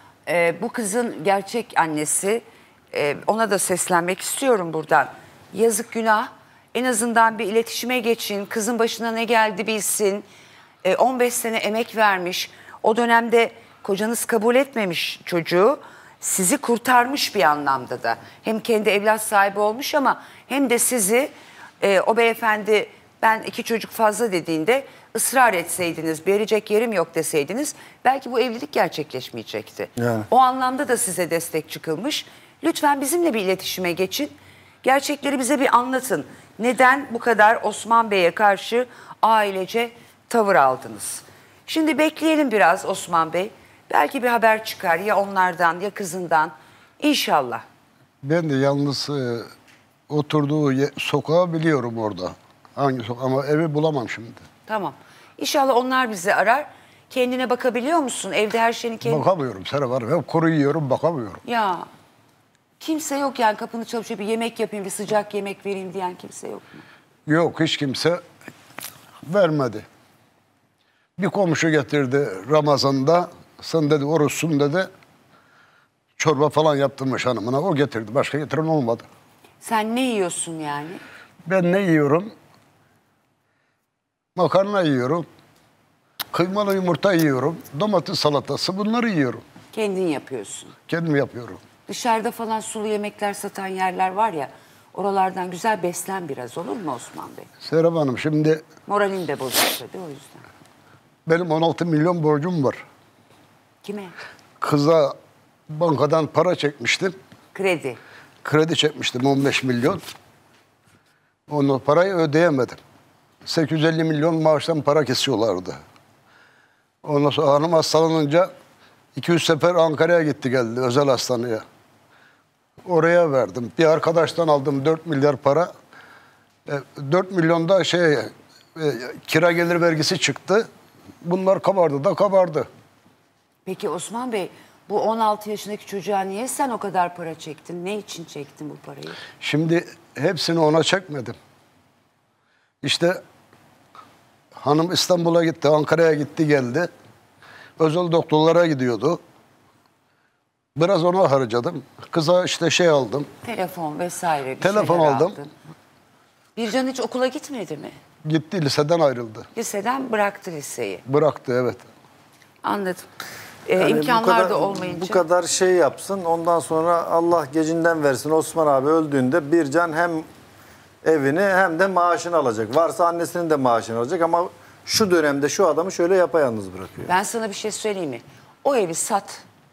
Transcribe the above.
Ee, bu kızın gerçek annesi. Ee, ona da seslenmek istiyorum buradan. Yazık günah. En azından bir iletişime geçin. Kızın başına ne geldi bilsin. Ee, 15 sene emek vermiş. O dönemde kocanız kabul etmemiş çocuğu. Sizi kurtarmış bir anlamda da. Hem kendi evlat sahibi olmuş ama hem de sizi e, o beyefendi ben iki çocuk fazla dediğinde ısrar etseydiniz, verecek yerim yok deseydiniz belki bu evlilik gerçekleşmeyecekti. Yani. O anlamda da size destek çıkılmış. Lütfen bizimle bir iletişime geçin. Gerçekleri bize bir anlatın. Neden bu kadar Osman Bey'e karşı ailece tavır aldınız? Şimdi bekleyelim biraz Osman Bey. Belki bir haber çıkar ya onlardan ya kızından. İnşallah. Ben de yalnız e, oturduğu ye- sokağı biliyorum orada. Hangi sokak ama evi bulamam şimdi. Tamam. İnşallah onlar bizi arar. Kendine bakabiliyor musun? Evde her şeyini kendi... Bakamıyorum Serap Hanım. Hep kuru yiyorum bakamıyorum. Ya kimse yok yani kapını çalışıyor bir yemek yapayım bir sıcak yemek vereyim diyen kimse yok mu? Yok hiç kimse vermedi. Bir komşu getirdi Ramazan'da. Sen dedi oruçsun dedi. Çorba falan yaptırmış hanımına. O getirdi. Başka getiren olmadı. Sen ne yiyorsun yani? Ben ne yiyorum? Makarna yiyorum. Kıymalı yumurta yiyorum. Domates salatası bunları yiyorum. Kendin yapıyorsun. Kendim yapıyorum. Dışarıda falan sulu yemekler satan yerler var ya oralardan güzel beslen biraz olur mu Osman Bey? Serap Hanım şimdi Moralin de bozuk tabii o yüzden. Benim 16 milyon borcum var. Kime? Kıza bankadan para çekmiştim. Kredi. Kredi çekmiştim 15 milyon. Onu parayı ödeyemedim. 850 milyon maaştan para kesiyorlardı. Ondan sonra hanım hastalanınca 200 sefer Ankara'ya gitti geldi özel hastaneye. Oraya verdim. Bir arkadaştan aldım 4 milyar para. E, 4 milyonda şey e, kira gelir vergisi çıktı. Bunlar kabardı da kabardı. Peki Osman Bey bu 16 yaşındaki çocuğa niye sen o kadar para çektin? Ne için çektin bu parayı? Şimdi hepsini ona çekmedim. İşte hanım İstanbul'a gitti, Ankara'ya gitti geldi. Özel doktorlara gidiyordu. Biraz ona harcadım. Kıza işte şey aldım. Telefon vesaire bir Telefon aldım. aldın. Bircan hiç okula gitmedi mi? Gitti liseden ayrıldı. Liseden bıraktı liseyi. Bıraktı evet. Anladım. Ee, Yani imkanlar kadar- da olmayınca. Bu kadar şey yapsın ondan sonra Allah gecinden versin Osman abi öldüğünde bir can hem evini hem de maaşını alacak. Varsa annesinin de maaşını alacak ama şu dönemde şu adamı şöyle yapayalnız bırakıyor. Ben sana bir şey söyleyeyim mi? O evi sat.